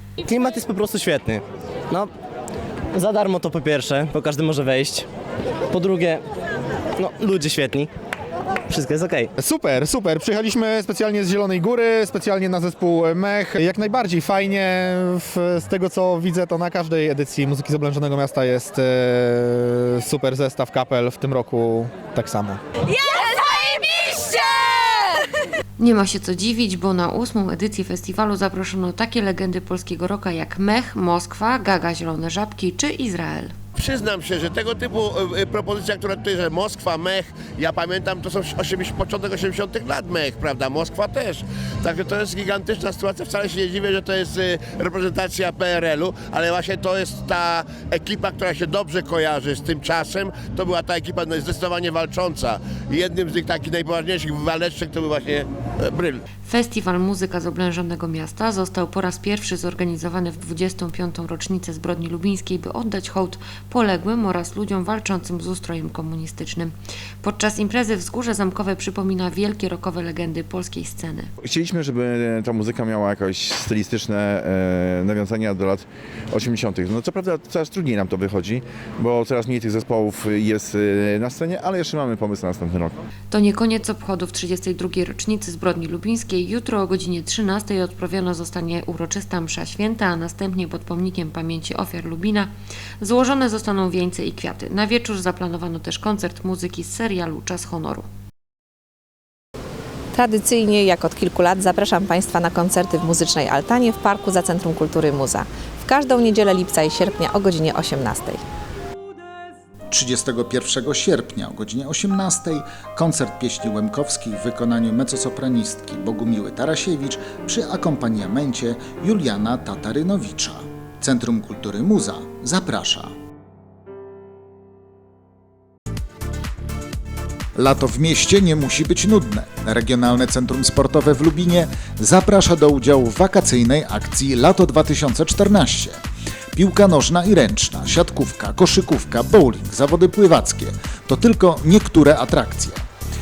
Klimat jest po prostu świetny. No, za darmo to po pierwsze, bo każdy może wejść. Po drugie, no, ludzie świetni. Wszystko jest okej. Super, super. Przyjechaliśmy specjalnie z Zielonej Góry, specjalnie na zespół Mech. Jak najbardziej fajnie. W, z tego co widzę, to na każdej edycji Muzyki z Oblężonego Miasta jest e, super zestaw kapel. W tym roku tak samo. Nie ma się co dziwić, bo na ósmą edycję festiwalu zaproszono takie legendy polskiego rocka jak Mech, Moskwa, Gaga Zielone Żabki czy Izrael. Przyznam się, że tego typu e, e, propozycja, która tutaj, że Moskwa, Mech, ja pamiętam, to są 80, początek 80 lat Mech, prawda? Moskwa też. Także to jest gigantyczna sytuacja. Wcale się nie dziwię, że to jest e, reprezentacja PRL-u, ale właśnie to jest ta ekipa, która się dobrze kojarzy z tym czasem. To była ta ekipa no, zdecydowanie walcząca. Jednym z tych takich najpoważniejszych waleczek to był właśnie Bryl. Festiwal Muzyka z oblężonego miasta został po raz pierwszy zorganizowany w 25. rocznicę zbrodni lubińskiej, by oddać hołd poległym oraz ludziom walczącym z ustrojem komunistycznym. Podczas imprezy Wzgórze Zamkowe przypomina wielkie rockowe legendy polskiej sceny. Chcieliśmy, żeby ta muzyka miała jakoś stylistyczne e, nawiązania do lat 80. No co prawda coraz trudniej nam to wychodzi, bo coraz mniej tych zespołów jest e, na scenie, ale jeszcze mamy pomysł na następny rok. To nie koniec obchodów 32. rocznicy zbrodni lubińskiej. Jutro o godzinie 13 odprawiona zostanie uroczysta msza święta, a następnie pod pomnikiem pamięci ofiar Lubina złożone zostaną wieńce i kwiaty. Na wieczór zaplanowano też koncert muzyki z serialu Czas Honoru. Tradycyjnie, jak od kilku lat, zapraszam Państwa na koncerty w muzycznej altanie w Parku za Centrum Kultury Muza. W każdą niedzielę lipca i sierpnia o godzinie 18. 31 sierpnia o godzinie 18 koncert pieśni Łemkowskich w wykonaniu mezzosopranistki Bogumiły Tarasiewicz przy akompaniamencie Juliana Tatarynowicza. Centrum Kultury Muza zaprasza. Lato w mieście nie musi być nudne. Regionalne Centrum Sportowe w Lubinie zaprasza do udziału w wakacyjnej akcji Lato 2014. Piłka nożna i ręczna, siatkówka, koszykówka, bowling, zawody pływackie to tylko niektóre atrakcje.